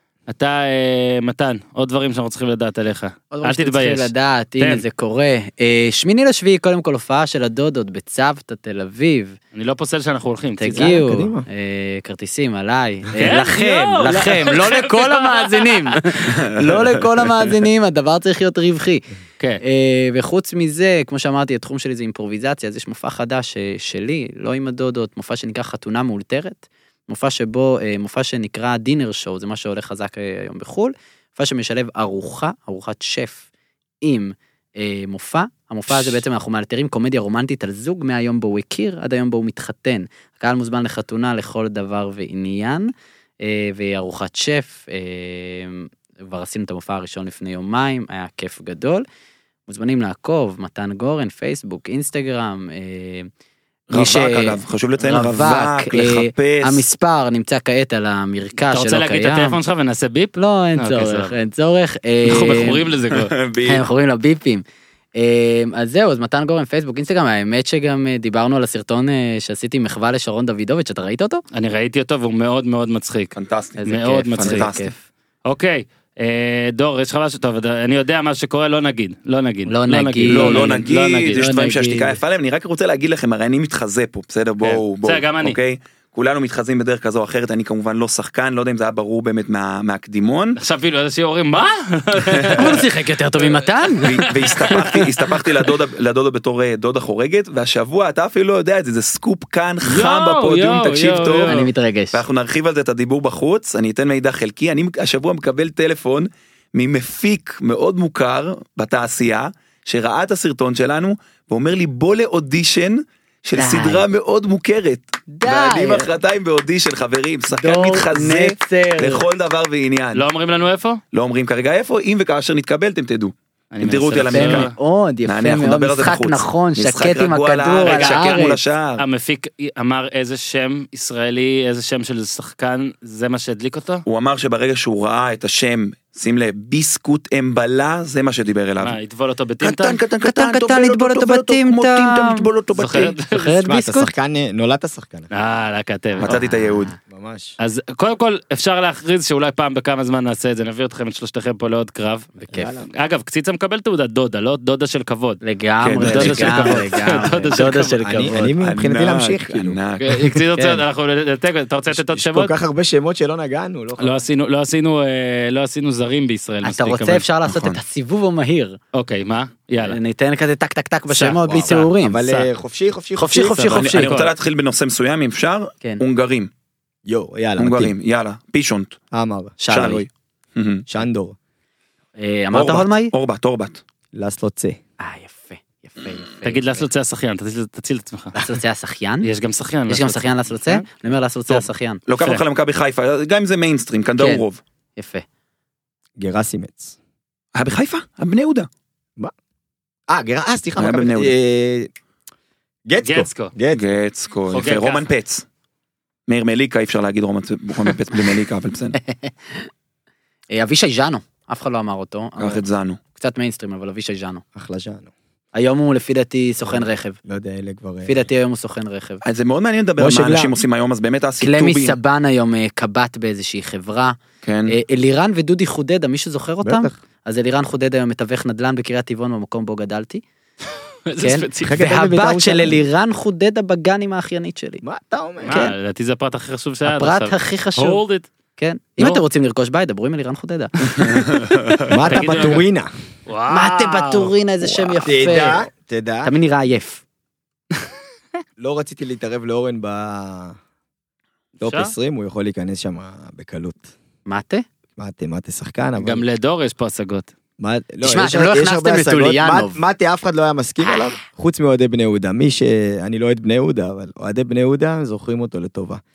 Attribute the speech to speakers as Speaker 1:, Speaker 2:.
Speaker 1: אתה, אה, מתן, עוד דברים שאנחנו צריכים לדעת עליך.
Speaker 2: עוד
Speaker 1: אל
Speaker 2: משהו שאתם
Speaker 1: תתבייש.
Speaker 2: צריכים לדעת,
Speaker 1: תן.
Speaker 2: הנה זה קורה. אה, שמיני לשביעי, קודם כל הופעה של הדודות בצוותא תל אביב.
Speaker 1: אני לא פוסל שאנחנו הולכים.
Speaker 2: תגיעו,
Speaker 3: קדימה.
Speaker 2: אה, כרטיסים עליי, אה,
Speaker 1: כן?
Speaker 2: לכם,
Speaker 1: יואו,
Speaker 2: לכם,
Speaker 1: לכם.
Speaker 2: לא לכל המאזינים, לא לכל המאזינים, הדבר צריך להיות רווחי.
Speaker 1: כן.
Speaker 2: אה, וחוץ מזה, כמו שאמרתי, התחום שלי זה אימפרוביזציה, אז יש מופע חדש אה, שלי, לא עם הדודות, מופע שנקרא חתונה מאולתרת, מופע שבו, אה, מופע שנקרא דינר שואו, זה מה שהולך חזק אה, היום בחו"ל, מופע שמשלב ארוחה, ארוחת שף, עם אה, מופע. המופע הזה בעצם אנחנו מאלתרים קומדיה רומנטית על זוג מהיום בו הוא הכיר עד היום בו הוא מתחתן. הקהל מוזמן לחתונה לכל דבר ועניין, אה, והיא ארוחת שף, אה, כבר עשינו את המופע הראשון לפני יומיים, היה כיף גדול. מוזמנים לעקוב, מתן גורן, פייסבוק, אינסטגרם. אה, מי
Speaker 4: רווק אגב, חשוב לציין רווק,
Speaker 2: אה,
Speaker 4: לחפש.
Speaker 2: המספר נמצא כעת על המרקע שלא קיים.
Speaker 1: אתה רוצה להגיד את הטלפון שלך ונעשה ביפ?
Speaker 2: לא, אין
Speaker 1: אוקיי,
Speaker 2: צורך,
Speaker 1: סבבה.
Speaker 2: אין צורך. אה,
Speaker 1: אנחנו מכורים לזה כבר.
Speaker 4: ב-
Speaker 2: הם קוראים לה ביפים. אה, אז זהו, אז מתן גורן, פייסבוק, אינסטגרם, האמת שגם אה, דיברנו על הסרטון אה, שעשיתי מחווה לשרון דוידוביץ', אתה ראית אותו?
Speaker 1: אני ראיתי אותו והוא מאוד מאוד מצחיק.
Speaker 4: פנטסטי.
Speaker 2: איזה
Speaker 1: מאוד
Speaker 2: כיף,
Speaker 1: מצחיק.
Speaker 2: איזה כיף.
Speaker 1: אוקיי, אה, דור, יש לך משהו טוב, אתה- אני יודע מה שקורה, לא נגיד. לא נגיד.
Speaker 2: לא נגיד.
Speaker 4: לא,
Speaker 2: לא
Speaker 4: לא נגיד, יש
Speaker 1: לא נגיד.
Speaker 4: דברים
Speaker 1: כן,
Speaker 4: שהשתיקה יפה להם, אני רק רוצה להגיד לכם, הרי אני מתחזה פה, בסדר? בואו, בואו,
Speaker 1: בסדר, גם אני.
Speaker 4: אוקיי? כולנו מתחזים בדרך כזו או אחרת, אני כמובן לא שחקן, לא יודע אם זה היה ברור באמת מה- מהקדימון.
Speaker 1: עכשיו כאילו אנשים אומרים, מה?
Speaker 2: אבל הוא שיחק יותר טוב עם מתן.
Speaker 4: ו- והסתפחתי הסתפחתי לדודה לדודה בתור אה, דודה חורגת והשבוע אתה אפילו לא יודע את זה זה סקופ כאן חם
Speaker 1: יואו,
Speaker 4: בפודיום
Speaker 1: יואו,
Speaker 4: תקשיב
Speaker 1: יואו,
Speaker 4: טוב
Speaker 1: יואו.
Speaker 2: אני מתרגש.
Speaker 4: ואנחנו נרחיב על זה את הדיבור בחוץ אני אתן מידע חלקי אני השבוע מקבל טלפון ממפיק מאוד מוכר בתעשייה שראה את הסרטון שלנו ואומר לי בוא לאודישן. של
Speaker 2: די.
Speaker 4: סדרה מאוד מוכרת,
Speaker 2: די.
Speaker 4: ואני מחרתיים באודישן חברים, שחקן
Speaker 2: דור
Speaker 4: מתחזה
Speaker 2: נצר.
Speaker 4: לכל דבר ועניין,
Speaker 1: לא אומרים לנו איפה?
Speaker 4: לא אומרים כרגע איפה, אם וכאשר נתקבל אתם תדעו.
Speaker 1: אני
Speaker 4: אם תראו אותי על
Speaker 1: מנסה
Speaker 4: אמריקה.
Speaker 1: לחשוב.
Speaker 2: יפה מאוד, יפה
Speaker 4: נענה, אנחנו
Speaker 2: מאוד,
Speaker 4: נדבר על זה
Speaker 2: משחק
Speaker 4: בחוץ.
Speaker 2: נכון,
Speaker 4: משחק
Speaker 2: שקט עם
Speaker 4: רגוע
Speaker 2: הכדור על
Speaker 4: שקר מול
Speaker 2: הארץ.
Speaker 4: השער.
Speaker 1: המפיק אמר איזה שם ישראלי, איזה שם של שחקן, זה מה שהדליק אותו?
Speaker 4: הוא אמר שברגע שהוא ראה את השם, שים לב, ביסקוט אמבלה, זה מה שדיבר אליו.
Speaker 1: מה, יטבול אותו בטינטן?
Speaker 4: קטן, לא קטן,
Speaker 2: קטן,
Speaker 4: קטן,
Speaker 2: קטן,
Speaker 4: טובל
Speaker 2: לטבול אותו
Speaker 4: טובל כמו
Speaker 2: בטימטם.
Speaker 4: טינטן, לטבול אותו
Speaker 1: זוכרת?
Speaker 4: בטינטן.
Speaker 2: זוכרת
Speaker 3: תשמע, אתה
Speaker 2: ביסקוט?
Speaker 3: שחקן, אה, נולדת שחקן.
Speaker 1: אה, להקת טבע.
Speaker 4: מצאתי את הייעוד.
Speaker 3: ממש.
Speaker 1: אז קודם כל אפשר להכריז שאולי פעם בכמה זמן נעשה את זה נביא אתכם את שלושתכם פה לעוד קרב.
Speaker 2: בכיף.
Speaker 3: יאללה.
Speaker 1: אגב קציצה מקבל תעודת דודה לא דודה של כבוד.
Speaker 2: לגמרי,
Speaker 4: כן, דודה של
Speaker 2: לגמרי,
Speaker 1: כבוד.
Speaker 2: לגמרי.
Speaker 1: דודה של
Speaker 2: דודה של
Speaker 1: כבוד.
Speaker 3: אני-
Speaker 2: כבוד.
Speaker 3: אני מבחינתי
Speaker 4: ענק,
Speaker 3: להמשיך. כאילו.
Speaker 4: ענק.
Speaker 1: קציצה
Speaker 2: כן.
Speaker 1: רוצה- אה, אנחנו נתק אתה רוצה לתת עוד
Speaker 3: יש כל
Speaker 1: שמות?
Speaker 3: כך הרבה שמות שלא נגענו, לא
Speaker 1: לא עשינו לא עשינו אה, לא עשינו זרים בישראל.
Speaker 2: אתה
Speaker 1: מספיק, אבל-
Speaker 2: רוצה אפשר אה, לעשות
Speaker 4: נכון.
Speaker 2: את הסיבוב המהיר.
Speaker 1: אוקיי מה יאללה.
Speaker 2: ניתן כזה טק טק טק
Speaker 1: סע,
Speaker 2: בשמות בלי
Speaker 1: סע.
Speaker 2: ציורים.
Speaker 3: לא, אבל
Speaker 1: סע.
Speaker 3: אה, חופשי, חופשי,
Speaker 2: חופשי, חופשי,
Speaker 4: אני-
Speaker 2: חופשי.
Speaker 4: אני רוצה להתחיל בנושא מסוים אם אפשר.
Speaker 2: כן.
Speaker 4: הונגרים.
Speaker 3: יואו, יאללה, מתאים.
Speaker 4: הונגרים. יאללה. פישונט.
Speaker 3: עמר,
Speaker 2: שרוי.
Speaker 4: מהמם.
Speaker 3: שנדור,
Speaker 2: אה, אמרת
Speaker 4: אורבט,
Speaker 2: הולמאי?
Speaker 4: אורבט. אורבט.
Speaker 3: לסלו צה.
Speaker 2: אה, יפה, יפה, יפה.
Speaker 1: תגיד
Speaker 2: יפה.
Speaker 1: לאסלו צא השחיין תציל- תציל את עצמך.
Speaker 2: לאסלו צה השחיין?
Speaker 1: יש גם שחיין.
Speaker 2: אה? יש גם לא, שחיין לאסלו צה? אני אומר לאסלו צה
Speaker 4: טוב.
Speaker 2: השחיין.
Speaker 4: לוקח
Speaker 1: יפה.
Speaker 4: אותך למכבי חיפה. גם אם זה מיינסטרים. קנדאורוב.
Speaker 2: יפה.
Speaker 3: גרסימץ.
Speaker 4: היה אה, בחיפה? היה בני יהודה.
Speaker 3: אה, גר... אה, סליחה,
Speaker 4: היה
Speaker 3: מכבי-
Speaker 4: בבני יהודה.
Speaker 3: אה, גצקו.
Speaker 1: גצקו.
Speaker 3: גצקו.
Speaker 4: גצקו.
Speaker 1: חוגג
Speaker 4: יפה.
Speaker 1: ככה.
Speaker 4: רומן פץ. מאיר מליקה אי אפשר להגיד רומן רומן פץ בלי מליקה אבל בסדר.
Speaker 2: אה, אבישי ז'אנו, אף אחד לא אמר אותו. אבל-
Speaker 4: קח את זנו.
Speaker 2: קצת מיינסטרים, אבל אבישי ז'אנו.
Speaker 3: אחלה ז'אנו.
Speaker 2: היום הוא לפי דעתי סוכן רכב.
Speaker 3: לא יודע, אלה כבר... אה,
Speaker 2: לפי דעתי היום הוא סוכן רכב.
Speaker 4: אז אה, זה מאוד מעניין לדבר על
Speaker 3: משה
Speaker 4: מה אנשים
Speaker 3: גלם.
Speaker 4: עושים היום אז באמת אסי
Speaker 2: קלמי
Speaker 4: טובי.
Speaker 2: סבן היום אה, קב"ט באיזושהי חברה.
Speaker 4: כן.
Speaker 2: אה, אלירן ודודי חודדה, מישהו זוכר אותם?
Speaker 3: בטח.
Speaker 2: אז אלירן חודד היום מתווך נדל"ן בקריית טבעון במקום בו גדלתי.
Speaker 1: איזה
Speaker 2: כן.
Speaker 1: ספציפי.
Speaker 3: משחק גדל בבית"ר
Speaker 2: והבת של
Speaker 3: ירושלים.
Speaker 2: אלירן חודדה בגן עם האחיינית שלי.
Speaker 3: מה אתה אומר? כן.
Speaker 1: מה, לדעתי זה הפרט הכי חשוב
Speaker 2: אה,
Speaker 1: שהיה עד עכשיו.
Speaker 2: כן. הפרט הכי חשוב.
Speaker 1: Hold it.
Speaker 2: כן. אם
Speaker 1: נו.
Speaker 2: אתם רוצים לרכוש בית דברו עם אלירן חודדה.
Speaker 3: מה אתה
Speaker 1: תגיד,
Speaker 3: בטורינה?
Speaker 2: מה אתה בטורינה איזה שם יפה.
Speaker 3: תדע, תדע.
Speaker 2: תמיד נראה עייף.
Speaker 3: לא רציתי להתערב לאורן בטופ
Speaker 1: אפשר?
Speaker 3: 20, הוא יכול להיכנס שם בקלות.
Speaker 2: מה אתה?
Speaker 3: מטה, מטה שחקן, אבל...
Speaker 1: גם לדור יש פה השגות.
Speaker 3: מה- לא,
Speaker 2: תשמע,
Speaker 3: יש-
Speaker 2: אתם לא
Speaker 3: יש
Speaker 2: הכנסתם
Speaker 3: הרבה
Speaker 2: את אה.
Speaker 3: השגות.
Speaker 2: טוליאנוב.
Speaker 3: מט- מטה, אף אחד לא היה מסכים עליו, חוץ מאוהדי בני יהודה. מי ש... אני לא אוהד בני יהודה, אבל אוהדי בני יהודה זוכרים אותו לטובה.